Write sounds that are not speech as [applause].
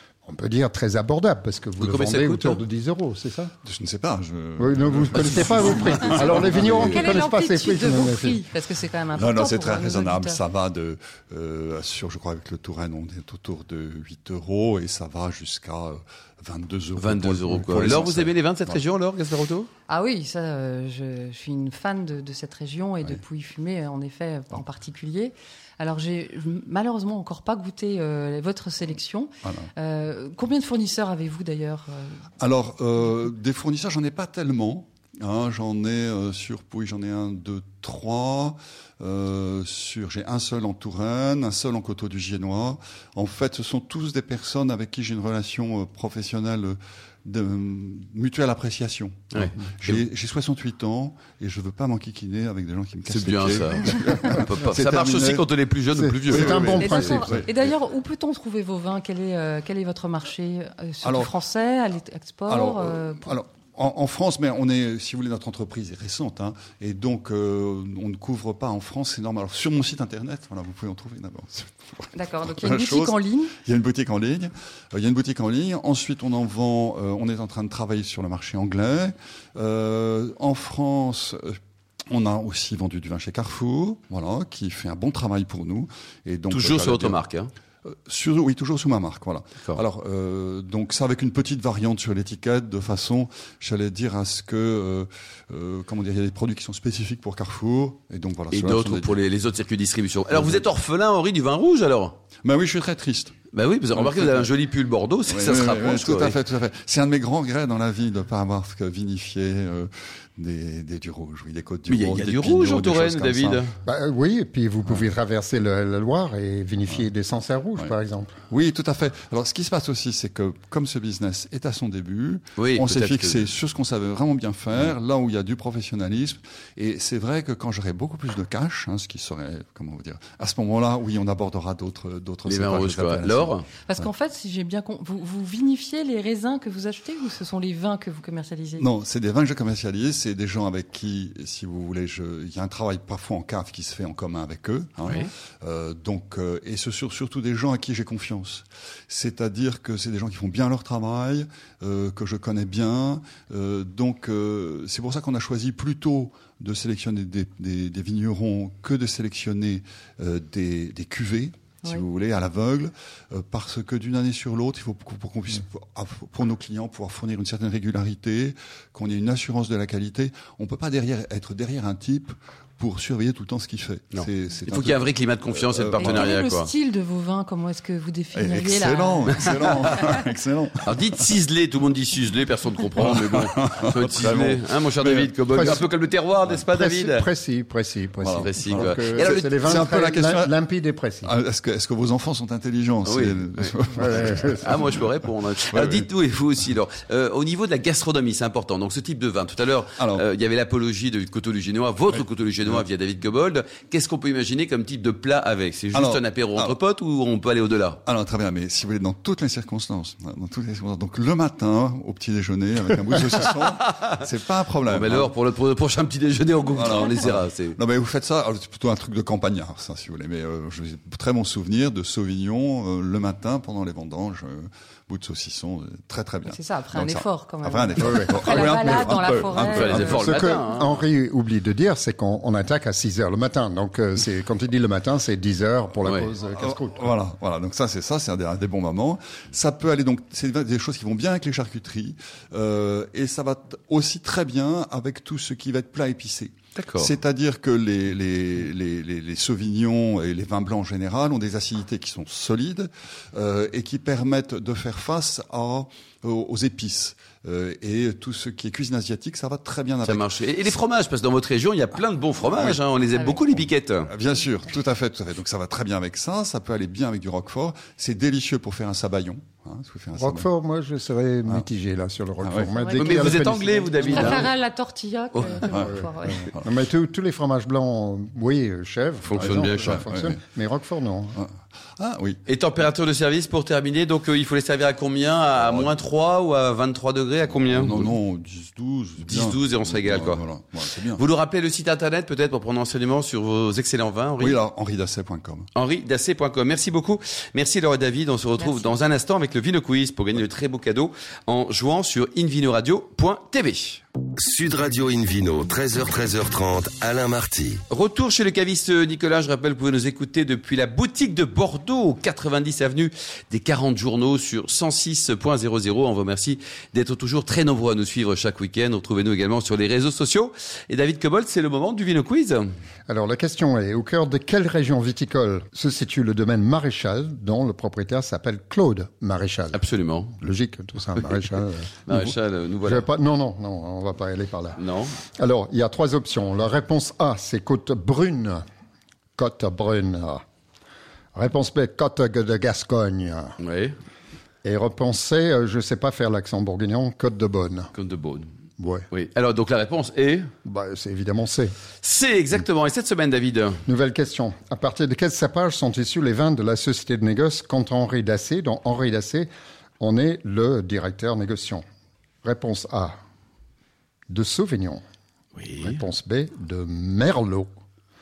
on peut dire très abordable parce que vous Oui, le vendez autour de 10 euros, c'est ça? Je ne sais pas. Je... Oui, non, vous ne connaissez pas vos prix. [laughs] Alors les vignerons est connaissent pas ces prix, de je vos prix? Parce que c'est quand même important. Non, non, c'est très raisonnable. Ça va de, euh, sur, je crois, avec le Touraine, on est autour de 8 euros et ça va jusqu'à euh, 22 euros. 22 pour- euros quoi. Laure, vous aimez les vins de cette région, Laure Gasparotto? Ah oui, ça, euh, je, je suis une fan de, de cette région et de Pouilly-Fumé, en effet, en particulier. Alors, j'ai malheureusement encore pas goûté euh, votre sélection. Voilà. Euh, combien de fournisseurs avez-vous d'ailleurs euh Alors, des fournisseurs, j'en ai pas tellement. Hein, j'en ai sur Pouille, j'en ai un, deux, trois. Euh, sur, j'ai un seul en Touraine, un seul en Coteau du Giennois. En fait, ce sont tous des personnes avec qui j'ai une relation euh, professionnelle de mutuelle appréciation. Ouais. J'ai j'ai 68 ans et je veux pas m'enquiquiner avec des gens qui me cassent C'est les bien pieds. ça. [laughs] Ça marche aussi quand on est plus jeune ou plus vieux. c'est un bon. Et principe. Et d'ailleurs, où peut-on trouver vos vins? Quel est, euh, quel est votre marché? Euh, Alors- français, à l'export Alors, euh, euh, pour- alors en, en France, mais on est, si vous voulez, notre entreprise est récente, hein, et donc euh, on ne couvre pas en France, c'est normal. Alors sur mon site internet, voilà, vous pouvez en trouver d'abord. [laughs] D'accord, donc il y a une boutique chose. en ligne. Il y a une boutique en ligne. Euh, il y a une boutique en ligne. Ensuite, on en vend. euh, on est en train de travailler sur le marché anglais. Euh, en France. on a aussi vendu du vin chez Carrefour, voilà, qui fait un bon travail pour nous. Et donc Toujours sur votre marque. Hein. Euh, sur, oui, toujours sous ma marque, voilà. Alors, euh, donc ça avec une petite variante sur l'étiquette, de façon, j'allais dire à ce que, euh, euh, comment dire, il y a des produits qui sont spécifiques pour Carrefour, et donc voilà. Et d'autres pour les, les autres circuits de distribution. Alors vous êtes orphelin, Henri, du vin rouge alors? Bah oui, je suis très triste. Bah oui, vous avez remarqué, vous avez un joli pull Bordeaux, que Oui, ça oui, se oui, rapproche. oui, tout quoi, à fait, tout à fait. C'est un de mes grands regrets dans la vie de ne pas avoir que vinifié euh, des, des du rouge, oui, des côtes du Mais il y a, Rhône, il y a des du Pinots, rouge en Touraine, David. Bah, euh, oui, et puis vous pouvez traverser le- la Loire et vinifier des Sancerre rouges, Ouais. par exemple. Oui, tout à fait. Alors, ce qui se passe aussi, c'est que comme ce business est à son début, Oui, on s'est fixé que- sur ce qu'on savait vraiment bien faire, là où il y a du professionnalisme. Et c'est vrai que quand j'aurai beaucoup plus de cash, hein, ce qui serait, comment vous dire, à ce moment-là, oui, on abordera d'autres, d'autres. Parce qu'en fait, si j'ai bien compris, vous, vous vinifiez les raisins que vous achetez ou ce sont les vins que vous commercialisez? Non, c'est des vins que je commercialise, c'est des gens avec qui, si vous voulez, je, il y a un travail parfois en cave qui se fait en commun avec eux. hein. Oui. Euh, donc, euh, et ce sur- surtout des gens à qui j'ai confiance. C'est-à-dire que c'est des gens qui font bien leur travail, euh, que je connais bien. Euh, donc, euh, c'est pour ça qu'on a choisi plutôt de sélectionner des, des- des vignerons que de sélectionner euh, des, des cuvées. Si Oui. vous voulez, à l'aveugle, euh, parce que d'une année sur l'autre, il faut pour, pour qu'on puisse, pour, pour nos clients, pouvoir fournir une certaine régularité, qu'on ait une assurance de la qualité. On peut pas derrière être derrière un type pour surveiller tout le temps ce qu'il fait. Il faut qu'il y ait un vrai climat de confiance et de Euh, Et quel est partenariat. le quoi. style de vos vins Comment est-ce que vous définiriez Excellent, la... excellent, [laughs] [laughs] excellent. Alors dites ciselé, tout le monde dit ciselé, personne ne comprend, mais bon, [laughs] Très ciselé. Hein, mon cher Mais, David, comme, précis- un peu comme le terroir, n'est-ce pas, David Précis, précis, précis. Voilà. Précis, c'est le- des vins c'est un peu la question- lim- limpides et précis. Ah, Est-ce que, vos enfants sont intelligents Oui, oui. Ah, moi, je peux répondre. Alors, dites-nous, et vous aussi, alors, euh, au niveau de la gastronomie, c'est important. Donc, ce type de vin, tout à l'heure, euh, il y avait l'apologie de Coteau du Génois, votre Coteau du Génois via David Gobold. Qu'est-ce qu'on peut imaginer comme type de plat avec? C'est juste Alors, un apéro entre alors. potes ou on peut aller au-delà? Alors très bien, mais si vous voulez, dans toutes les circonstances, dans toutes les circonstances. Donc le matin, au petit déjeuner, avec un bout de saucisson, [laughs] c'est pas un problème. Ben hein. alors, pour le, pour le prochain petit déjeuner, on goûtera, Voilà. on essaiera. Non mais vous faites ça, alors, c'est plutôt un truc de campagnard, ça, si vous voulez. Mais euh, j'ai très bon souvenir de Sauvignon euh, le matin pendant les vendanges, euh, bout de saucisson, euh, très très bien. C'est ça, après Donc un ça- effort quand même. Après un effort. [laughs] Après la Oui, un peu, balade un dans la peu, forêt. un peu, Faire les un peu. efforts Ce que matin, hein. Henri oublie de dire, c'est qu'on on attaque à 6 heures le matin. Donc, euh, c'est quand il dit le matin, c'est 10 heures pour la Ouais. pause euh, casse-croûte. quoi. Voilà, voilà. Donc ça, c'est ça, c'est un des, un des bons moments. Ça peut aller donc, c'est des choses qui vont bien avec les charcuteries, euh, et ça va aussi très bien avec tout ce qui va être plat épicé. D'accord. C'est-à-dire que les, les, les, les, les sauvignons et les vins blancs en général ont des acidités qui sont solides euh, et qui permettent de faire face à, aux, aux épices. Euh, et tout ce qui est cuisine asiatique, ça va très bien Ça avec. marche. Et et les fromages, parce que dans votre région, il y a plein de bons fromages. hein, on les aime Ah oui. beaucoup, les piquettes. Euh, Bien sûr, tout à fait, tout à fait. Donc ça va très bien avec ça. Ça peut aller bien avec du roquefort. C'est délicieux pour faire un sabayon. Hein, un. Roquefort, moi, je serais mitigé là sur le Roquefort. ouais. Mais Ouais. vous êtes anglais, vous, Je David. hein la tortilla que que le Roquefort, ouais. Non, mais tous, les fromages blancs, euh, oui, euh, chèvre, Fonctionne bien, chèvre, fonctionne. Mais Roquefort, non. Ah oui. Et température de service pour terminer, donc euh, il faut les servir à combien? À moins 3 ou à 23 degrés À combien? Non, non, 10, 12. c'est 10, bien. 12 et on se régale, quoi. Voilà, bien. Vous nous rappelez le site internet peut-être pour prendre enseignement sur vos excellents vins, Henri? Oui, là, henridasset.com. henridacé.com. Merci beaucoup. Merci Laura David. On se retrouve Merci. dans un instant avec le Vino pour gagner de très beaux cadeaux en jouant sur invinoradio.tv. Sud Radio Invino, 13h, 13h30, Alain Marty. Retour chez le caviste Nicolas. Je rappelle, vous pouvez nous écouter depuis la boutique de Bordeaux, au 90 avenue des 40 journaux sur 106.00. On vous remercie d'être toujours très nombreux à nous suivre chaque week-end. Retrouvez-nous également sur les réseaux sociaux. Et David Cobold, c'est le moment du Vino Quiz. Alors la question est, au cœur de quelle région viticole se situe le domaine Maréchal, dont le propriétaire s'appelle Claude Maréchal? Absolument. Logique, tout ça, Maréchal. euh, [laughs] Maréchal, nous je voilà. pas, non, non, non, on va pas par là. Non. Alors, il y a trois options. La réponse A, c'est Côte Brune. Côte Brune. Réponse B, Côte de Gascogne. Oui. Et réponse C, euh, je sais pas faire l'accent bourguignon, Côte de Bonne. Comme de Beaune. Ouais, Oui. Alors, donc la réponse est? Bah, c'est évidemment C. C'est exactement. Et cette semaine, David? Nouvelle question. À partir de quel cépage sont issus les vins de la société de négoce quand Henri Dassé, dont Henri Dassé, on est le directeur négociant? Réponse A, de Sauvignon. Oui. Réponse B, de Merlot.